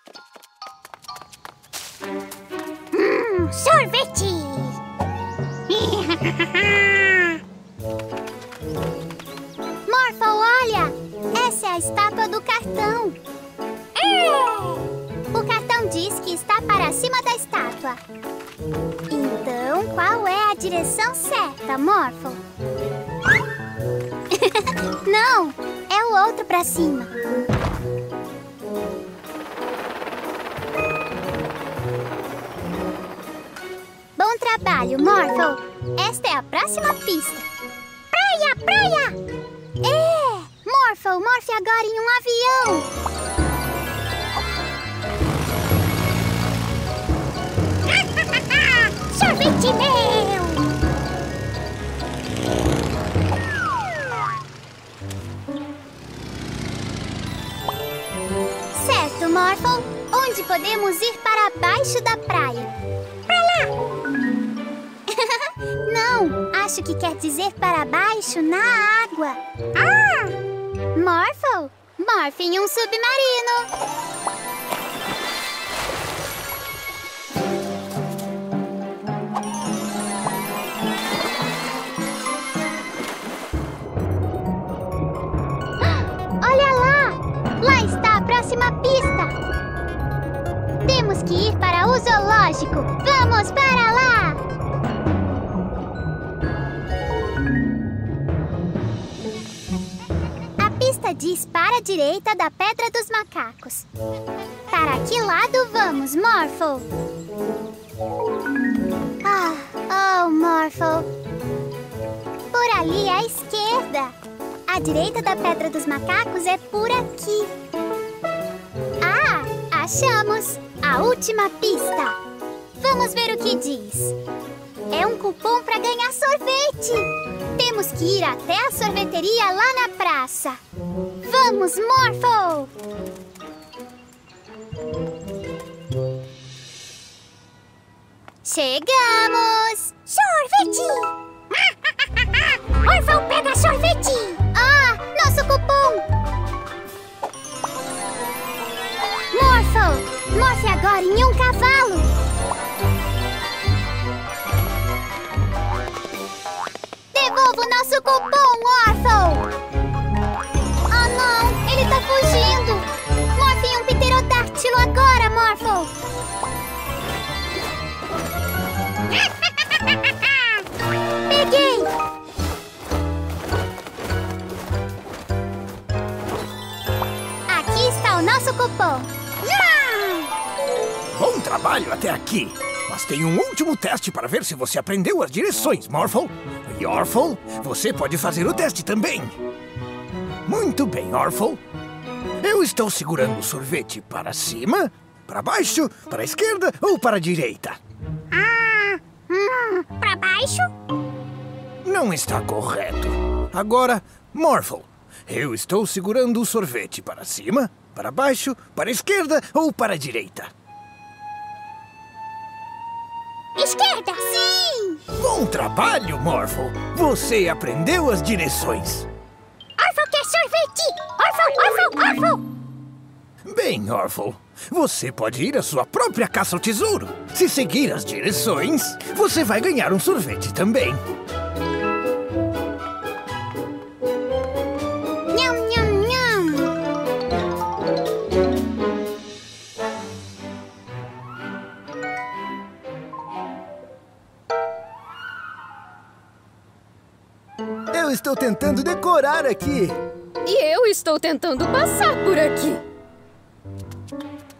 Hum, sorvete! Morphle, olha! Essa é a estátua do cartão. O diz que está para cima da estátua. Então, qual é a direção certa, Morphle? Não, é o outro para cima. Bom trabalho, Morphle. Esta é a próxima pista. Praia, praia! É! Morphle, morfe agora em um avião. Sorvete meu! Certo, Morphle. Onde podemos ir para baixo da praia? Pra lá! Não, acho que quer dizer para baixo na água. Ah! Morphle, morfe em um submarino. Próxima pista! Temos que ir para o zoológico! Vamos para lá! A pista diz para a direita da Pedra dos Macacos. Para que lado vamos, Morphle? Ah, oh, Morphle. Por ali à esquerda. A direita da Pedra dos Macacos é por aqui. Achamos! A última pista. Vamos ver o que diz. É um cupom para ganhar sorvete. Temos que ir até a sorveteria lá na praça. Vamos, Morphle! Chegamos! Sorvete! Morphle pega sorvete! Ah, nosso cupom! Morphle, morfe agora em um cavalo! Devolva o nosso cupom, Morphle! Oh não, ele tá fugindo! Morfe em um pterodáctilo agora, Morphle! Peguei! Aqui está o nosso cupom. Trabalho até aqui. Mas tem um último teste para ver se você aprendeu as direções, Morphle. E Orphle, você pode fazer o teste também. Muito bem, Orphle. Eu estou segurando o sorvete para cima, para baixo, para a esquerda ou para a direita? Ah, hum, pra baixo? Não está correto. Agora, Morphle, eu estou segurando o sorvete para cima, para baixo, para a esquerda ou para a direita? Esquerda, sim! Bom trabalho, Morphle. Você aprendeu as direções. Orphle quer sorvete! Orphle, Orphle, Orphle! Bem, Orphle, você pode ir à sua própria caça ao tesouro. Se seguir as direções, você vai ganhar um sorvete também. Estou tentando decorar aqui. E eu estou tentando passar por aqui.